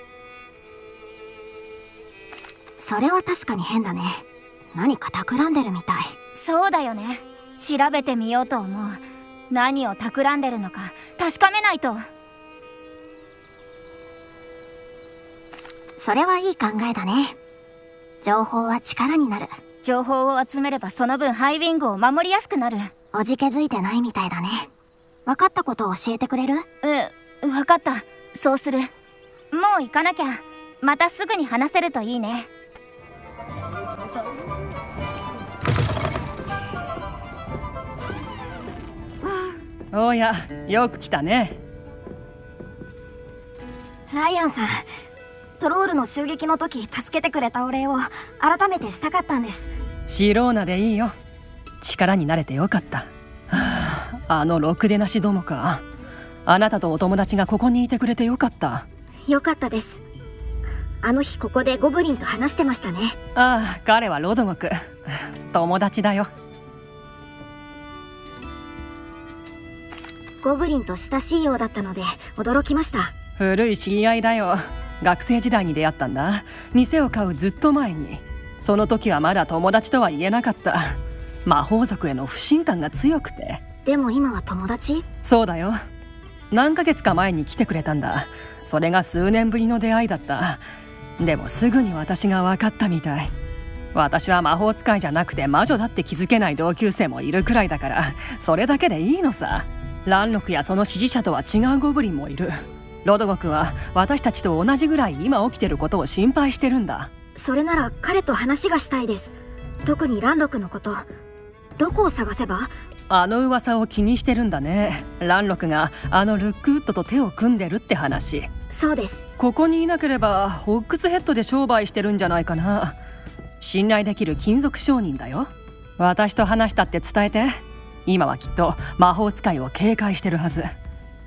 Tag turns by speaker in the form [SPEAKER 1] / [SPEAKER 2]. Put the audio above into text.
[SPEAKER 1] それは確かに変だね。何か企んでるみたい。
[SPEAKER 2] そうだよね。調べてみようと思う。何を企んでるのか確かめないと。
[SPEAKER 1] それはいい考えだね情報は力になる。
[SPEAKER 2] 情報を集めればその分ハイウィングを守りやすくなる。
[SPEAKER 1] おじけづいてないみたいだね。分かったことを教えてくれる？
[SPEAKER 2] うん分かった。そうする。もう行かなきゃ。またすぐに話せるといいね。
[SPEAKER 3] おやよく来たね。
[SPEAKER 1] ライアンさんトロールの襲撃の時助けてくれたお礼を改めてしたかったんです。
[SPEAKER 3] シローナでいいよ。力になれてよかった、はあ、あのろくでなしどもか。あなたとお友達がここにいてくれてよかった。
[SPEAKER 1] よかったです。あの日ここでゴブリンと話してましたね。
[SPEAKER 3] ああ彼はロドゴク。友達だよ。
[SPEAKER 1] ゴブリンと親しいようだったので驚きました。
[SPEAKER 3] 古い知り合いだよ学生時代に出会ったんだ。店を買うずっと前に。その時はまだ友達とは言えなかった。魔法族への不信感が強くて。
[SPEAKER 1] でも今は友達？
[SPEAKER 3] そうだよ。何ヶ月か前に来てくれたんだ。それが数年ぶりの出会いだった。でもすぐに私が分かったみたい。私は魔法使いじゃなくて魔女だって気づけない同級生もいるくらいだから。それだけでいいのさ。蘭禄やその支持者とは違うゴブリンもいるロドゴクは私たちと同じぐらい今起きてることを心配してるんだ。
[SPEAKER 1] それなら彼と話がしたいです。特に蘭禄のこと。どこを探せば？
[SPEAKER 3] あの噂を気にしてるんだね。蘭禄があのルックウッドと手を組んでるって話。
[SPEAKER 1] そうです。
[SPEAKER 3] ここにいなければホックスヘッドで商売してるんじゃないかな。信頼できる金属商人だよ。私と話したって伝えて。今はきっと魔法使いを警戒してるはず